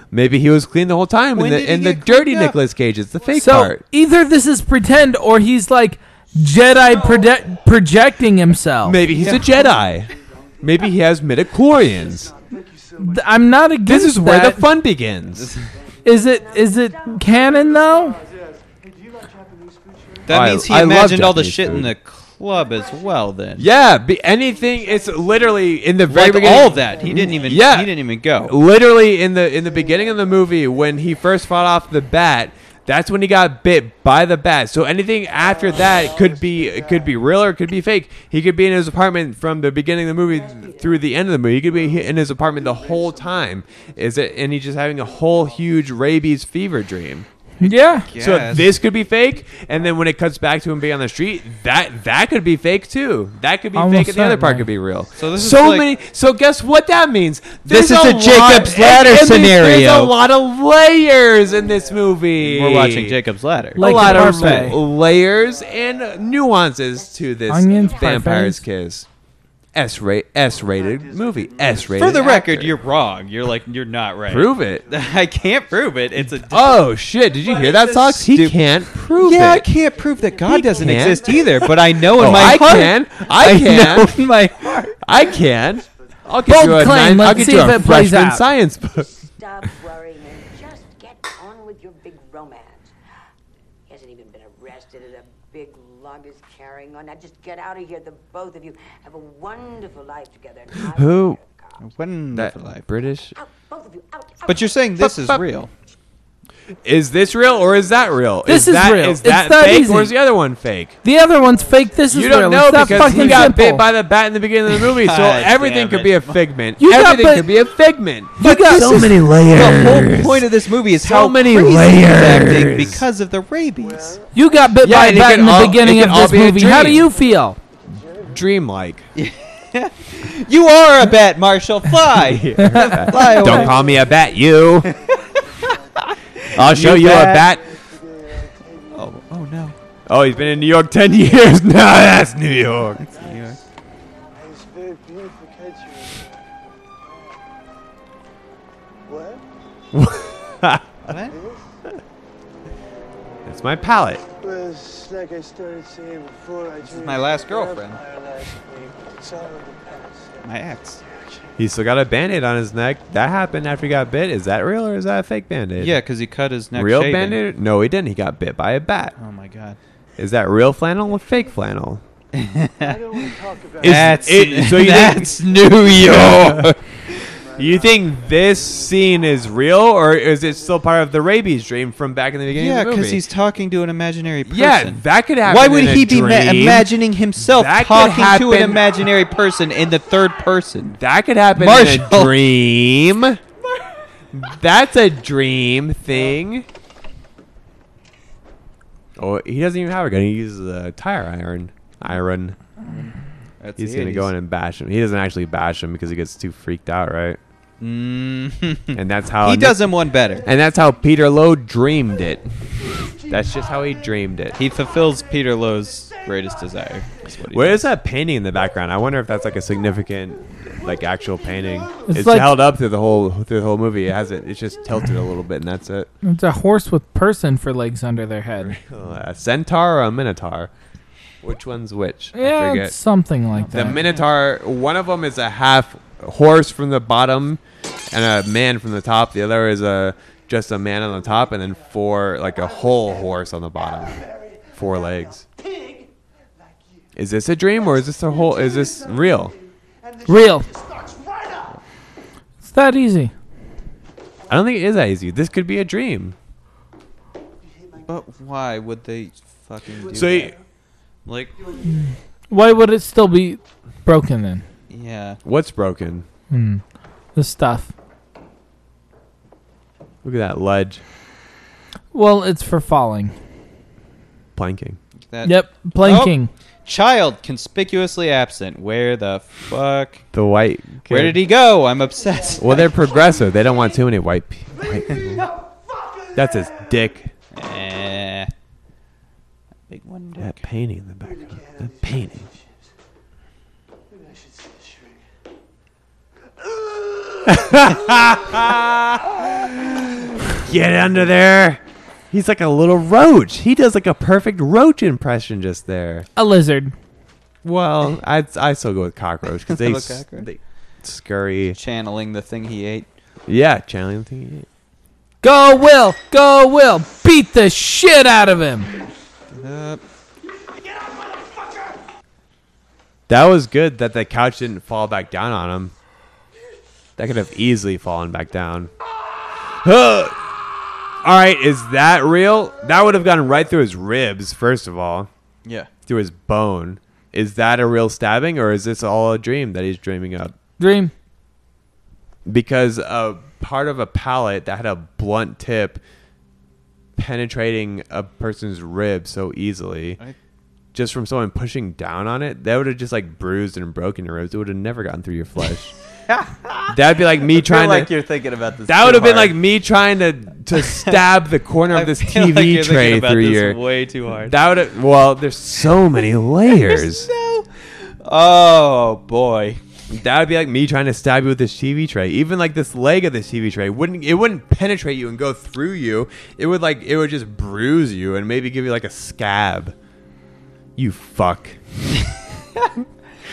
Maybe he was clean the whole time, and When did the, he and the get cleaned dirty up? Nicolas Cage is the fake So part. either this is pretend or he's like Jedi proje- projecting himself. Maybe he's a Jedi. Maybe he has midichlorians. Th- I'm not This against is where the that. fun begins. is it is it canon though? Hey, do you like Japanese food, Sharon? That I- means he I love imagined all the Japanese shit in food. the club as well. Then Yeah, be anything. It's literally in the very like beginning. all that he didn't even Yeah. he didn't even go. literally in the in the beginning of the movie when he first fought off the bat that's when he got bit by the bat so anything after that could be it could be real or it could be fake he could be in his apartment from the beginning of the movie through the end of the movie he could be in his apartment the whole time is it and he's just having a whole huge rabies fever dream Yeah. so this could be fake and then when it cuts back to him being on the street that that could be fake too that could be Almost fake and the other part certainly. could be real so this is so like- many so guess what that means This There's is a Jacob's Ladder and- and there's- There's a scenario. lot of layers in this movie. We're watching Jacob's Ladder. A Like lot of parfait. layers and nuances to this Onions, vampire's parfaits. kiss. S rate S rated movie. S rated. For the record, you're wrong. You're like you're not right. prove it. I can't prove it. It's a Oh shit! Did you hear that, Sox? He stupid- can't prove yeah. I it. can't prove that God doesn't can't. exist either. But I know in Oh, my I heart. can. I know can. in my heart. I can. I'll get Bold you a claim. nine- I'll Let's get see you if a it plays freshman out. science book. Stop worrying and just get on with your big romance. He hasn't even been arrested and a big lug is carrying on. Now just get out of here, the both of you. Have a wonderful life together. and I Who- will take the car. That British Out, both of you, out, out. But you're saying this is real. Is this real or is that real? This is that, real. Is that It's that fake easy. or is the other one fake? The other one's fake. This is You don't real. know it's that because fucking he got simple. bit by the bat in the beginning of the movie, so God everything damn could it. be a figment. You got everything bit- could be a figment. you got so many The whole point of this movie is how many crazy he's acting layers. because of the rabies. You got bit Yeah, by and it that can in the all- beginning it can of all this be a movie. How do dream. you feel? Dreamlike. you are a bat, Marshall. Fly, fly away. Don't call me a bat, you. I'll show you, a bat. bat. Oh, oh no. Oh, he's been in New York ten years now. That's New York. It's very beautiful country. What? That's my palette. Well, it's like I started saying before. I this is my last girlfriend. My ex. He's still got a band-aid on his neck. That happened after he got bit. Is that real or is that a fake band-aid? Yeah, because he cut his neck. Real shaving. band-aid? No, he didn't. He got bit by a bat. Oh my god. Is that real flannel or fake flannel? I don't want to talk about Is- it. That's it- so you think- that's New York. You think this scene is real, or is it still part of the rabies dream from back in the beginning yeah, of the movie? because he's talking to an imaginary person. yeah, that could happen. Why would in a he be ma- dream. imagining himself That could talking to an happen- imaginary person in the third person? That could happen in Marshall. a dream. That's a dream thing. Oh, he doesn't even have a gun. He uses a tire iron. Iron. That's He's gonna go in and bash him. He doesn't actually bash him because he gets too freaked out, right? And that's how he Nick- does him one better. And that's how Peter Lowe dreamed it. That's just how he dreamed it. He fulfills Peter Lowe's greatest desire. is what he Where does. is that painting in the background? I wonder if that's like a significant, like actual painting. It's, It's like- held up through the whole through the whole movie. It hasn't. It's just tilted a little bit, and that's it. It's a horse with person for legs under their head. Uh, a centaur or a minotaur? Which one's which? I Yeah, forget. it's something like The that. minotaur. One of them is a half horse from the bottom, and a man from the top. The other is a just a man on the top, and then four like a whole horse on the bottom, four legs. Is this a dream or is this a whole? Is this real? Real. It's that easy. I don't think it is that easy. This could be a dream. But why would they fucking do So that? y- like, Why would it still be broken then? yeah. What's broken? The stuff. Look at that ledge Well, it's for falling. planking. That, Oh. Yep, planking. Child conspicuously absent. Where the fuck? The white. Kid. Where did he go? I'm obsessed. Well, they're progressive. They don't want too many white pe- white people. That's his dick. Eh. Big one. That painting in the background. That painting. Maybe I should see a shrink. Get under there. He's like a little roach. He does like a perfect roach impression just there. A lizard. Well, I I still go with cockroach because they, Little s- cockroach. they scurry. Channeling the thing he ate. Yeah, channeling thing. Go, Will. Go, Will. Beat the shit out of him. That was good that the couch didn't fall back down on him. That could have easily fallen back down. Huh. All right, is that real? That would have gone right through his ribs, first of all, Yeah. through his bone. Is that a real stabbing or is this all a dream that he's dreaming up? Dream. Because a part of a pallet that had a blunt tip penetrating a person's rib so easily I- just from someone pushing down on it, that would have just like bruised and broken your ribs. It would have never gotten through your flesh. That'd be like me trying like to. you're thinking about this. That would have been like me trying to to stab the corner of this TV tray through your. way too hard. That would have. Well, there's so many layers. oh boy. That would be like me trying to stab you with this TV tray. Even like this leg of this TV tray wouldn't it wouldn't penetrate you and go through you. It would like it would just bruise you and maybe give you like a scab. You fuck.